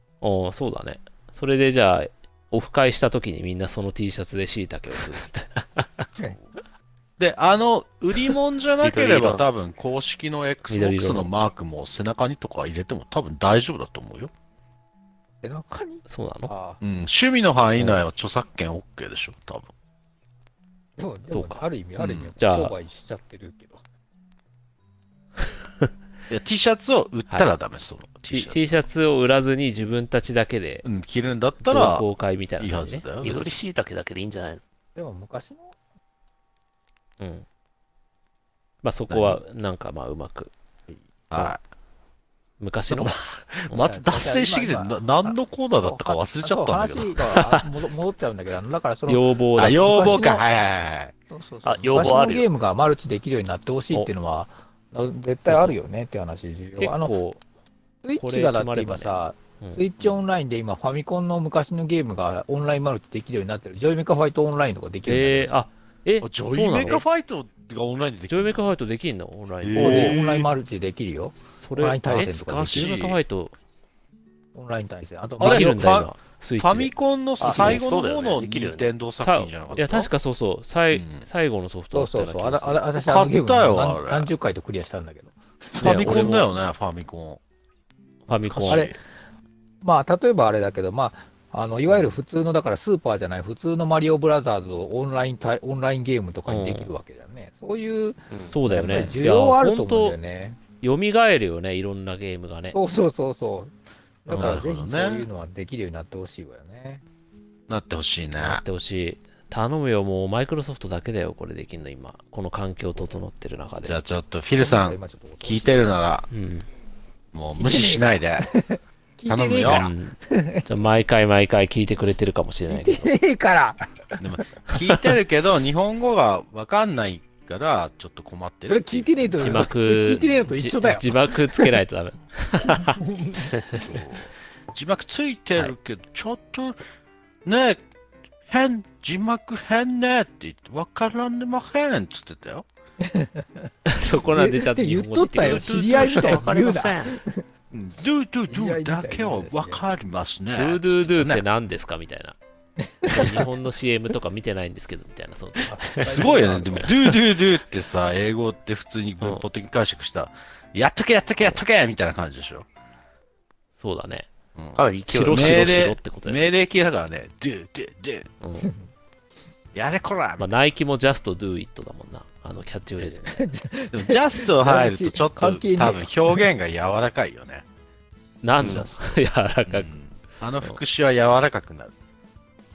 おーそうだね。それでじゃあ、オフ会した時にみんなその T シャツで椎茸を食う。で、あの、売り物じゃなけれ緑ば色多分公式の緑 Xbox 色ののマークも背中にとか入れても多分大丈夫だと思うよ。背中にそうなのあうん。趣味の範囲内は著作権 OK でしょ、多分。あ、そう、でそうもかある意味、ある意味うん、じゃあ商売しちゃってるけど。いや T シャツを売ったらダメ、その T T, シャツ。 T シャツを売らずに自分たちだけでうん、着るんだった同ら好会みたいいいなは感じずね。だよ。緑しいたけだけでいいんじゃないのでも昔の、うん。まあそこはなんかまあうまく。は昔の。い。また脱線してきて、今な何のコーナーだったか忘れちゃったんだけど。そう話が戻戻っちゃうんだけど、あのだからその、要望だあ、。要望か。昔のはいはいはい。そうそうそうあ要望ある昔よのゲームがマルチできるようになってほしいっていうのは、あ絶対あるよねって話重結要。あの、構、スイッチがだって今さ、うんスイッチオンラインで今、ファミコンの昔のゲームがオンラインマルチできるようになってる。ジョイメカファイトオンラインとかできるようになってるえー、あ、え、あジそうョイなメカのファイトがオンラインでできジョイメる。カファイトできんのオンラインえーで。オンラインマルチできるよ。そオンラインれ、対戦と懐かでかきしジいョイメカファイトる。オンライン対戦。あと、あれできるんだファ今、スイファッチミで。コンの最後の方のあそうだよねできる任よね天堂作さ品じゃなかったいや、確かそうそう、さいうん最後のソフそトうそうそう。あだれ、ったあようれな私、あのゲーム買ったよあ何れ何十回とクリアしたんだけど。ファミコンだよね、ファミコ気がするファミコン。ン。あれまあ、例えばあれだけど、まあ、あのいわゆる普通の、だからスーパーじゃない、普通のマリオブラザーズをオンライン対オンラインゲームとかにできるわけだよね。そういう、そうだよね。やっぱり需要はあると思うんだよいやね。ほんと蘇るよね、いろんなゲームがね。そうそうそうそう。だからなるぜほどひねそういうのはできるようになってほしいわよね。なってほしいね。やってほしい。頼むよ、もうマイクロソフトだけだよ、これできんの、今。この環境整ってる中で。じゃあちょっとフィルさん、今ちょっとお通し聞いてるなら、うん。もう無視しないで。聞いてねえ頼かむらう。んじゃあ毎回毎回聞いてくれてるかもしれないけど。ね えから。でも聞いてるけど、日本語がわかんないから、ちょっと困ってそれる。聞いてねえと、字それ幕。聞いてねえのと一緒だよ。字字幕つけないとダメ。字幕ついてるけど、ちょっと、ねえ、変、字幕変ねって言って、わからんでまへんっつってたよ。そこなんでちゃんと日言っ本と語ったで言よ。って知り合いみたいにわかり言うまな。せん。うんドゥドゥドいやゥみたいなだけはわかりますね。くれる。ドゥードゥードゥーっねて何ですかみたいな。日本の CM とか見てないんですけど、みたいな。そうすごいよね。でも、ドゥドゥドゥってさ、英語って普通に文法的に解釈した、やっとけやっとけやっとけみたいな感じでしょ。そうだね。うんかなり勢い白ね白白ってことだよね。命令系だからね、ドゥドゥドゥ、うんやれこらまあ、ナイキも Just Do It だもんな。あのキャッチフレーズ。でもジャスト入るとちょっと多関係ね分表現が柔らかいよね。なんだ、柔らかうく。んあの副詞は柔らかくなる。